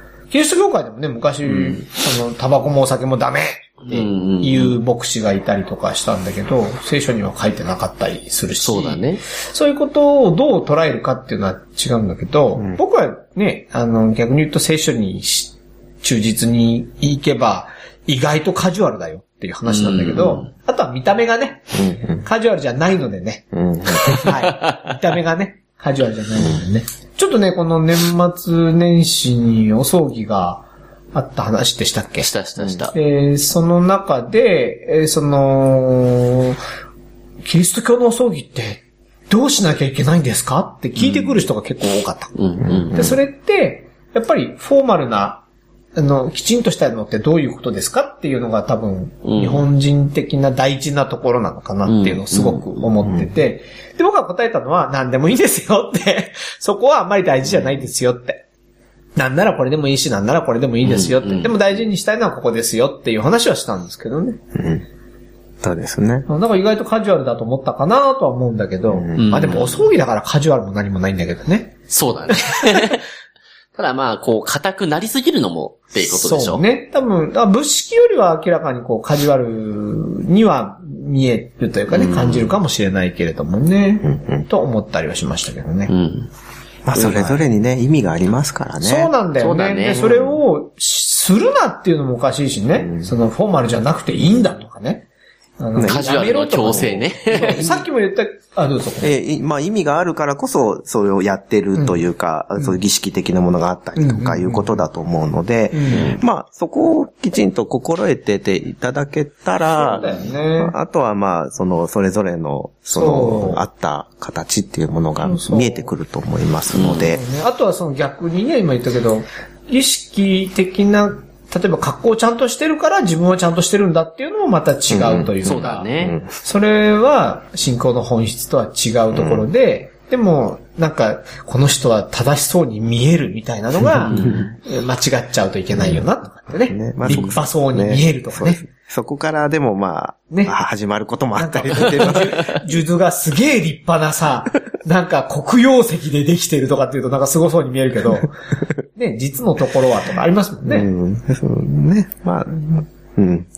キリスト教会でもね、昔、その、タバコもお酒もダメっていう牧師がいたりとかしたんだけど、聖書には書いてなかったりするし、そうだね。そういうことをどう捉えるかっていうのは違うんだけど、僕はね、あの、逆に言うと聖書にし忠実に行けば、意外とカジュアルだよっていう話なんだけど、うんあとは見た目がね、カジュアルじゃないのでね、うん。うん。はい。見た目がね、カジュアルじゃないのでね。ちょっとね、この年末年始にお葬儀があった話でしたっけしたしたした。えーその中で、えーその、キリスト教のお葬儀ってどうしなきゃいけないんですかって聞いてくる人が結構多かった。うんうん。で、それって、やっぱりフォーマルな、あの、きちんとしたのってどういうことですかっていうのが多分、うん日本人的な大事なところなのかなっていうのをすごく思ってて、で、僕が答えたのは、何でもいいですよって、 そこはあんまり大事じゃないですよって。なんならこれでもいいし、なんならこれでもいいですよって。うんうんでも大事にしたいのはここですよっていう話はしたんですけどね。そうですね。なんか意外とカジュアルだと思ったかなとは思うんだけど、んまあでもお葬儀だからカジュアルも何もないんだけどね。そうだね。 ただまあ、こう、硬くなりすぎるのもっていうことでしょ。そうね。多分、あ物式よりは明らかにこうカジュアルには見えるというかね、感じるかもしれないけれどもね、と思ったりはしましたけどね。うん。まあ、それぞれにね、意味がありますからね。そうなんだそようね。だねで、それをするなっていうのもおかしいしね、そのフォーマルじゃなくていいんだとかね。あのカジュアルの強制。ね。やめろとか そうさっきも言った、あ、どうぞ。えーいまあ意味があるからこそ、それをやってるというか、そういう儀式的なものがあったりとかいうことだと思うので、まあそこをきちんと心得てていただけたら、そうだよねあとはまあ、その、それぞれの、そそうの、あった形っていうものがうんそう見えてくると思いますので、ねあとはその逆にね、今言ったけど、意識的な、例えば格好をちゃんとしてるから自分はちゃんとしてるんだっていうのもまた違うというか、そうだね。それは信仰の本質とは違うところで、でも、なんか、この人は正しそうに見えるみたいなのが、間違っちゃうといけないよな、とかってね。ねまあ立派そうに見えるとかそうでねす。そこからでもまあ、ねあ始まることもあなんったか、りとか、数珠がすげえ立派なさ、なんか黒曜石でできてるとかっていうとなんかすごそうに見えるけど、 ね、実のところはとかありますもんうね。ん、そうね、まあ、うん。